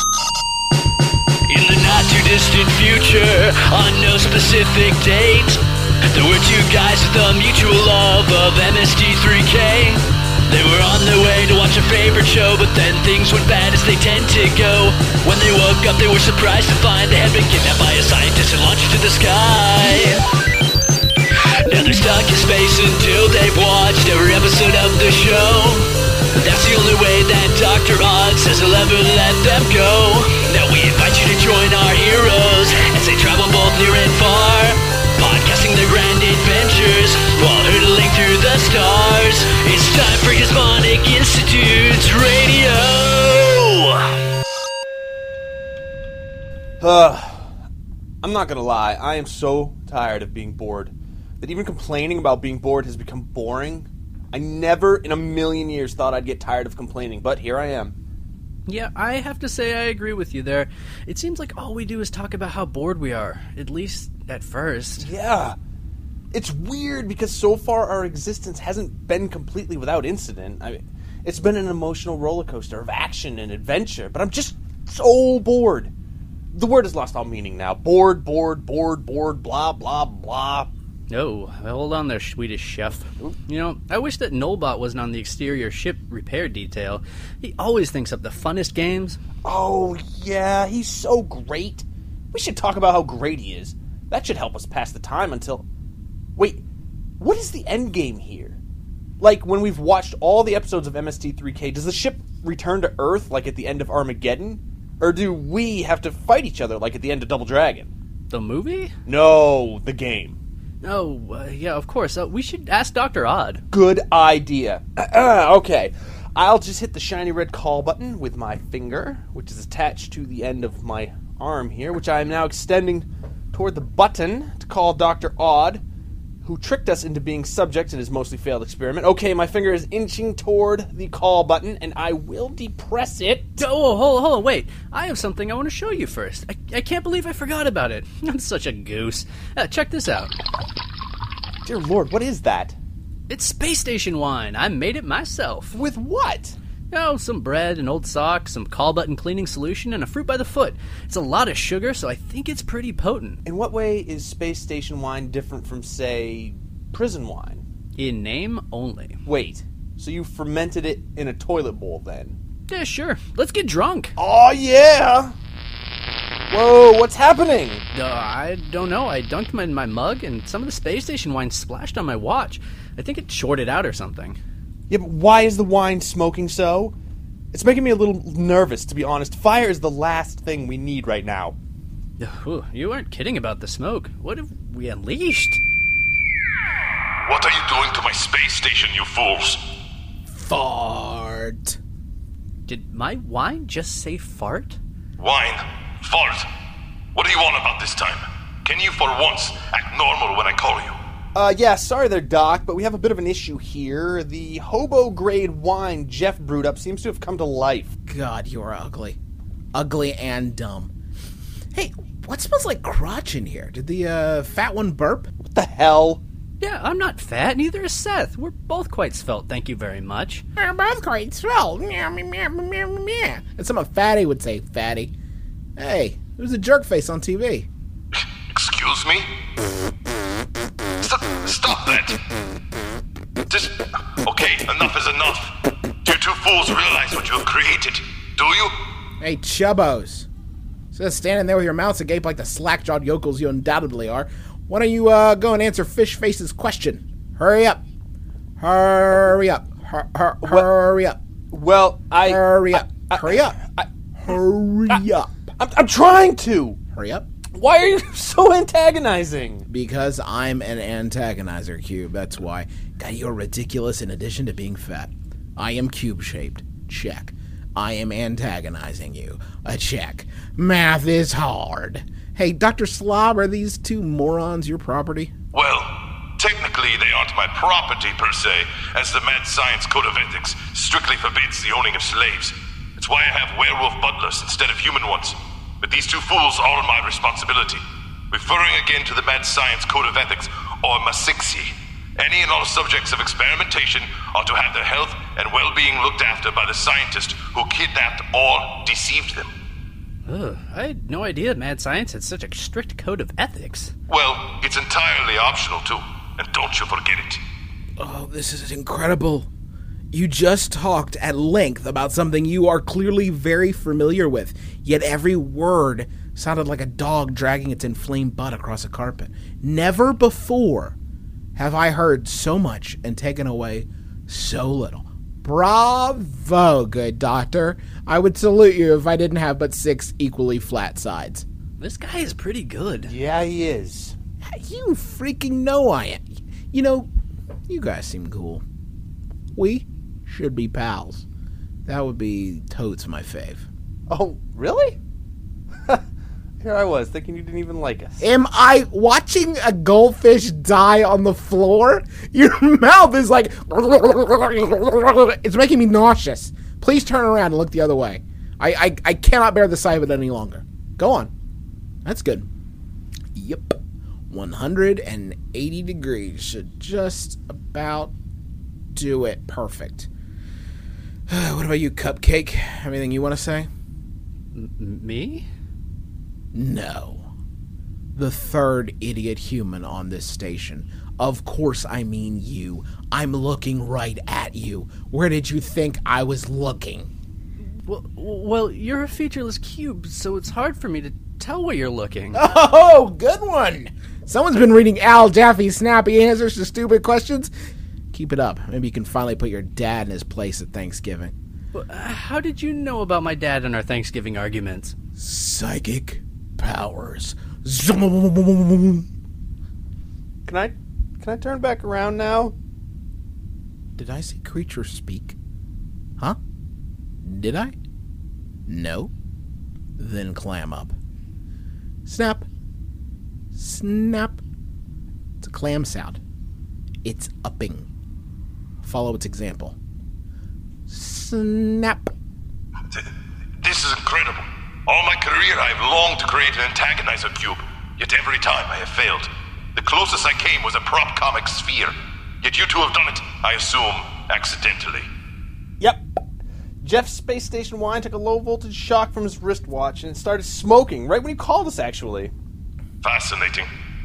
In the not too distant future, on no specific date, there were two guys with a mutual love of MSD3K. They were on their way to watch a favorite show, but then things went bad as they tend to go. When they woke up, they were surprised to find they had been kidnapped by a scientist and launched into the sky. Now they're stuck in space until they've watched every episode of the show. That's the only way that Dr. Odd says he'll ever let them go. Now we invite you to join our heroes as they travel both near and far, podcasting their grand adventures while hurtling through the stars. It's time for Gizmonic Institute's radio. Uh, I'm not gonna lie, I am so tired of being bored that even complaining about being bored has become boring. I never in a million years thought I'd get tired of complaining, but here I am. Yeah, I have to say I agree with you there. It seems like all we do is talk about how bored we are, at least at first. Yeah. It's weird because so far our existence hasn't been completely without incident. I mean, it's been an emotional roller coaster of action and adventure, but I'm just so bored. The word has lost all meaning now. Bored, bored, bored, bored, blah, blah, blah. Oh, hold on there, Swedish chef. You know, I wish that Nolbot wasn't on the exterior ship repair detail. He always thinks up the funnest games. Oh, yeah, he's so great. We should talk about how great he is. That should help us pass the time until. Wait, what is the end game here? Like, when we've watched all the episodes of MST3K, does the ship return to Earth like at the end of Armageddon? Or do we have to fight each other like at the end of Double Dragon? The movie? No, the game. Oh, uh, yeah, of course. Uh, we should ask Dr. Odd. Good idea. okay, I'll just hit the shiny red call button with my finger, which is attached to the end of my arm here, which I am now extending toward the button to call Dr. Odd, who tricked us into being subjects in his mostly failed experiment. Okay, my finger is inching toward the call button, and I will depress it. Oh, hold, hold, wait. I have something I want to show you first. I, I can't believe I forgot about it. I'm such a goose. Uh, check this out. Dear Lord, what is that? It's space station wine. I made it myself. With what? Oh, some bread, an old sock, some call button cleaning solution, and a fruit by the foot. It's a lot of sugar, so I think it's pretty potent. In what way is space station wine different from, say, prison wine? In name only. Wait, so you fermented it in a toilet bowl then? Yeah, sure. Let's get drunk. Oh, yeah! Whoa, what's happening? Uh, I don't know. I dunked my, my mug, and some of the space station wine splashed on my watch. I think it shorted out or something. Yeah, but why is the wine smoking so? It's making me a little nervous, to be honest. Fire is the last thing we need right now. Ooh, you aren't kidding about the smoke. What have we unleashed? What are you doing to my space station, you fools? Fart. Did my wine just say fart? Wine. Fart. What do you want about this time? Can you for once act normal when I call you? Uh, yeah, sorry there, Doc, but we have a bit of an issue here. The hobo grade wine Jeff brewed up seems to have come to life. God, you are ugly. Ugly and dumb. Hey, what smells like crotch in here? Did the uh, fat one burp? What the hell? Yeah, I'm not fat, neither is Seth. We're both quite svelte, thank you very much. They're both quite swell. Meow, meow, meow, meow, meow, meow. That's something a fatty would say, fatty. Hey, who's a jerk face on TV? Excuse me? Stop, stop that! Just. Okay, enough is enough. Do you two fools realize what you have created? Do you? Hey, chubbos. Instead of standing there with your mouths agape like the slack jawed yokels you undoubtedly are, why don't you uh, go and answer Fish Face's question? Hurry up. Hurry up. Hur- hur- hurry up. Well, I. Hurry up. Hurry up. I- Hurry up. I'm, I'm trying to! Hurry up. Why are you so antagonizing? Because I'm an antagonizer, Cube. That's why. God, you're ridiculous in addition to being fat. I am cube shaped. Check. I am antagonizing you. A check. Math is hard. Hey, Dr. Slob, are these two morons your property? Well, technically they aren't my property per se, as the Mad Science Code of Ethics strictly forbids the owning of slaves. It's why I have werewolf butlers instead of human ones. But these two fools are my responsibility. Referring again to the Mad Science Code of Ethics, or Masixi, any and all subjects of experimentation are to have their health and well being looked after by the scientist who kidnapped or deceived them. Ugh, I had no idea mad science had such a strict code of ethics. Well, it's entirely optional too, and don't you forget it. Oh, this is incredible. You just talked at length about something you are clearly very familiar with, yet every word sounded like a dog dragging its inflamed butt across a carpet. Never before have I heard so much and taken away so little. Bravo, good doctor. I would salute you if I didn't have but six equally flat sides. This guy is pretty good. Yeah, Uh, he is. You freaking know I am. You know, you guys seem cool. We should be pals. That would be totes my fave. Oh, really? Here I was thinking you didn't even like us. Am I watching a goldfish die on the floor? Your mouth is like. It's making me nauseous. Please turn around and look the other way. I, I, I cannot bear the sight of it any longer. Go on. That's good. Yep. 180 degrees should just about do it perfect. what about you, Cupcake? Anything you want to say? M- me? No. The third idiot human on this station. Of course, I mean you. I'm looking right at you. Where did you think I was looking? Well, well, you're a featureless cube, so it's hard for me to tell where you're looking. Oh, good one! Someone's been reading Al Jaffe's snappy answers to stupid questions. Keep it up. Maybe you can finally put your dad in his place at Thanksgiving. But, uh, How did you know about my dad and our Thanksgiving arguments? Psychic powers. Zoom. Can I can I turn back around now? Did I see creature speak? Huh? Did I? No. Then clam up. Snap. Snap. It's a clam sound. It's upping. Follow its example. Snap. Th- This is incredible. All my career, I've longed to create an antagonizer cube, yet every time I have failed. The closest I came was a prop comic sphere, yet you two have done it, I assume, accidentally. Yep. Jeff's space station wine took a low voltage shock from his wristwatch and it started smoking right when he called us, actually. Fascinating.